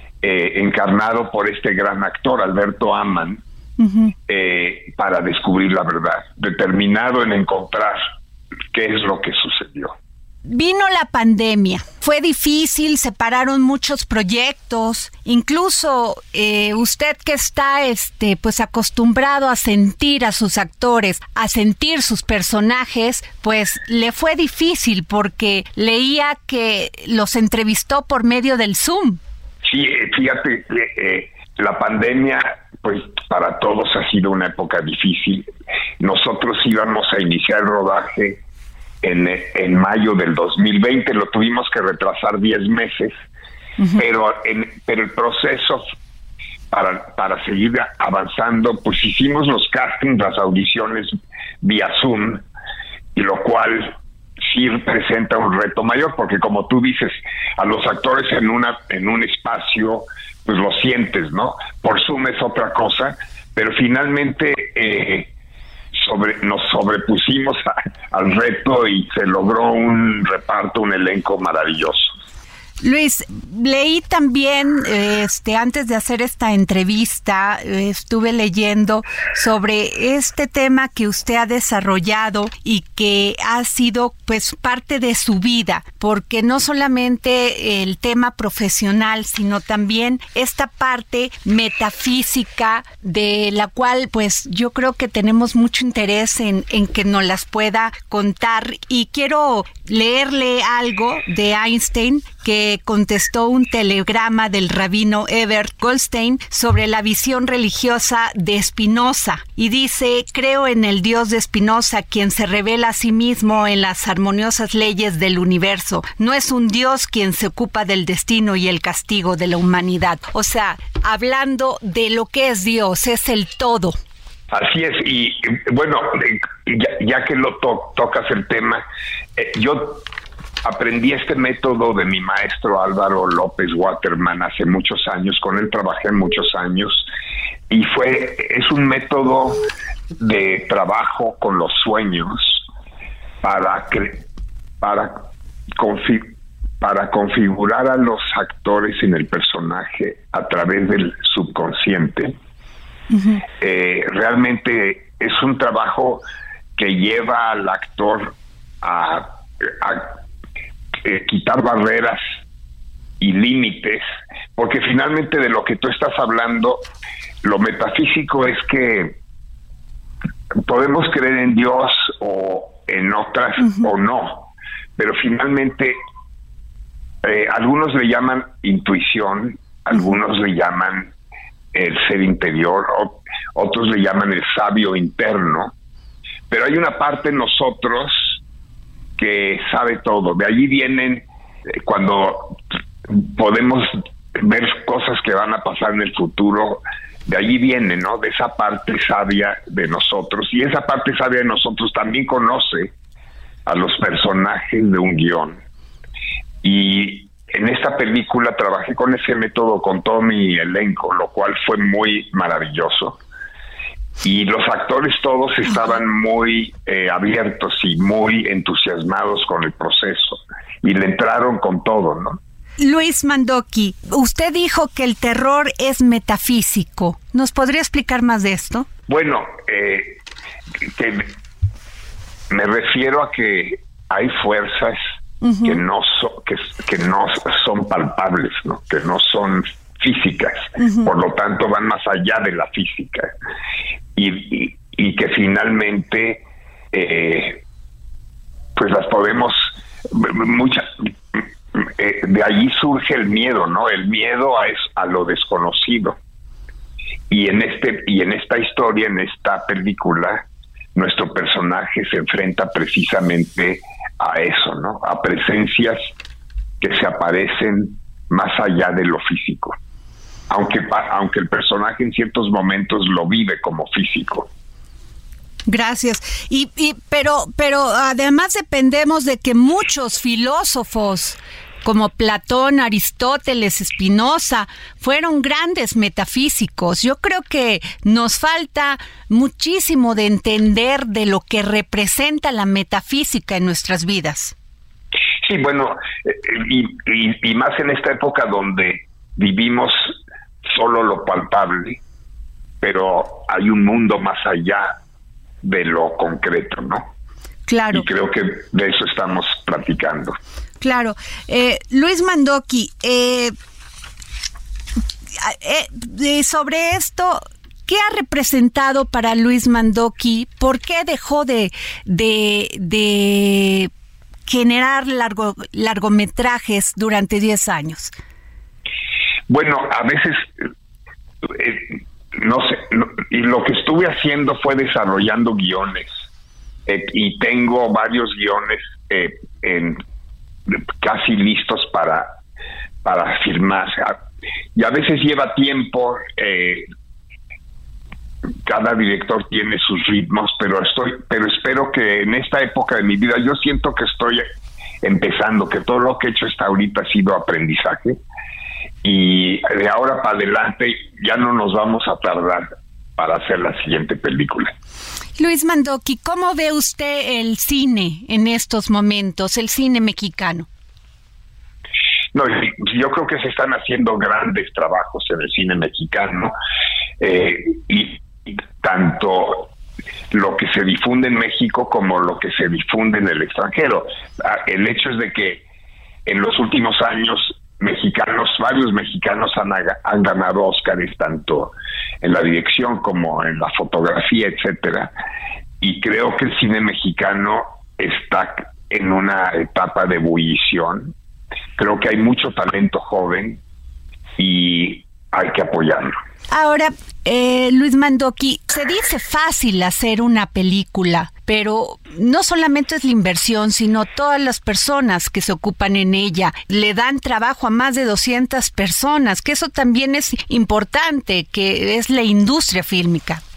eh, encarnado por este gran actor, Alberto Aman, eh, para descubrir la verdad, determinado en encontrar qué es lo que sucedió. vino la pandemia. Fue difícil, se pararon muchos proyectos, incluso eh, usted que está este, pues acostumbrado a sentir a sus actores, a sentir sus personajes, pues le fue difícil porque leía que los entrevistó por medio del Zoom. Sí, eh, fíjate, eh, la pandemia pues para todos ha sido una época difícil. Nosotros íbamos a iniciar el rodaje en, en mayo del 2020, lo tuvimos que retrasar 10 meses, pero, en, pero el proceso para, para seguir avanzando, pues hicimos los castings, las audiciones vía Zoom, y lo cual sí presenta un reto mayor, porque como tú dices, a los actores en, una, en un espacio, pues lo sientes, ¿no? Por Zoom es otra cosa, pero finalmente... Eh, sobre, nos sobrepusimos al reto y se logró un reparto, un elenco maravilloso. Luis, leí también, este, antes de hacer esta entrevista, estuve leyendo sobre este tema que usted ha desarrollado y que ha sido, pues, parte de su vida, porque no solamente el tema profesional, sino también esta parte metafísica de la cual, pues, yo creo que tenemos mucho interés en, en que nos las pueda contar. Y quiero leerle algo de Einstein que contestó un telegrama del rabino Ebert Goldstein sobre la visión religiosa de Spinoza y dice, creo en el Dios de Spinoza, quien se revela a sí mismo en las armoniosas leyes del universo. No es un Dios quien se ocupa del destino y el castigo de la humanidad. O sea, hablando de lo que es Dios, es el todo. Así es, y bueno, ya, que lo tocas el tema, eh, yo aprendí este método de mi maestro Álvaro López Waterman hace muchos años, con él trabajé muchos años y fue es un método de trabajo con los sueños para para para configurar a los actores en el personaje a través del subconsciente. Eh, realmente es un trabajo que lleva al actor a eh, quitar barreras y límites, porque finalmente de lo que tú estás hablando, lo metafísico es que podemos creer en Dios o en otras o no, pero finalmente eh, algunos le llaman intuición, algunos le llaman el ser interior, otros le llaman el sabio interno, pero hay una parte en nosotros que sabe todo. De allí vienen eh, cuando podemos ver cosas que van a pasar en el futuro, de allí viene, ¿no? De esa parte sabia de nosotros. Y esa parte sabia de nosotros también conoce a los personajes de un guion. Y en esta película trabajé con ese método con todo mi elenco, lo cual fue muy maravilloso y los actores todos estaban muy eh, abiertos y muy entusiasmados con el proceso y le entraron con todo, ¿no? Luis Mandoki, usted dijo que el terror es metafísico. ¿Nos podría explicar más de esto? Bueno, eh, me refiero a que hay fuerzas que no que, que no son palpables, ¿no? que no son físicas, por lo tanto van más allá de la física y, y, que finalmente eh, pues las podemos muchas eh, de allí surge el miedo no el miedo a, es, a lo desconocido. Y en este y en esta historia en esta película nuestro personaje se enfrenta precisamente a eso no a presencias que se aparecen más allá de lo físico aunque, aunque el personaje en ciertos momentos lo vive como físico. Gracias. Y, pero, pero además dependemos de que muchos filósofos como Platón, Aristóteles, Spinoza, fueron grandes metafísicos. Yo creo que nos falta muchísimo de entender de lo que representa la metafísica en nuestras vidas. Sí, bueno, eh, y, y más en esta época donde vivimos solo lo palpable, pero hay un mundo más allá de lo concreto, ¿no? Claro. Y creo que de eso estamos platicando. Claro. Eh, Luis Mandoki, eh, eh, sobre esto, ¿qué ha representado para Luis Mandoki? ¿Por qué dejó de, de, generar largo, largometrajes durante 10 años? Bueno, a veces, no sé, y lo que estuve haciendo fue desarrollando guiones. y tengo varios guiones en casi listos para, para firmar. Y a veces lleva tiempo, eh, cada director tiene sus ritmos, pero estoy, pero espero que en esta época de mi vida, yo siento que estoy empezando, que todo lo que he hecho hasta ahorita ha sido aprendizaje y de ahora para adelante ya no nos vamos a tardar para hacer la siguiente película. Luis Mandoki, ¿cómo ve usted el cine en estos momentos, el cine mexicano? No, yo creo que se están haciendo grandes trabajos en el cine mexicano eh, y, tanto lo que se difunde en México como lo que se difunde en el extranjero. Ah, el hecho es de que en los últimos años mexicanos, varios mexicanos han, han ganado Óscares tanto en la dirección como en la fotografía, etcétera. Y creo que el cine mexicano está en una etapa de ebullición. Creo que hay mucho talento joven y hay que apoyarlo. Ahora, eh, Luis Mandoki, se dice fácil hacer una película, pero no solamente es la inversión, sino todas las personas que se ocupan en ella. Le dan trabajo a más de 200 personas, que eso también es importante, que es la industria fílmica.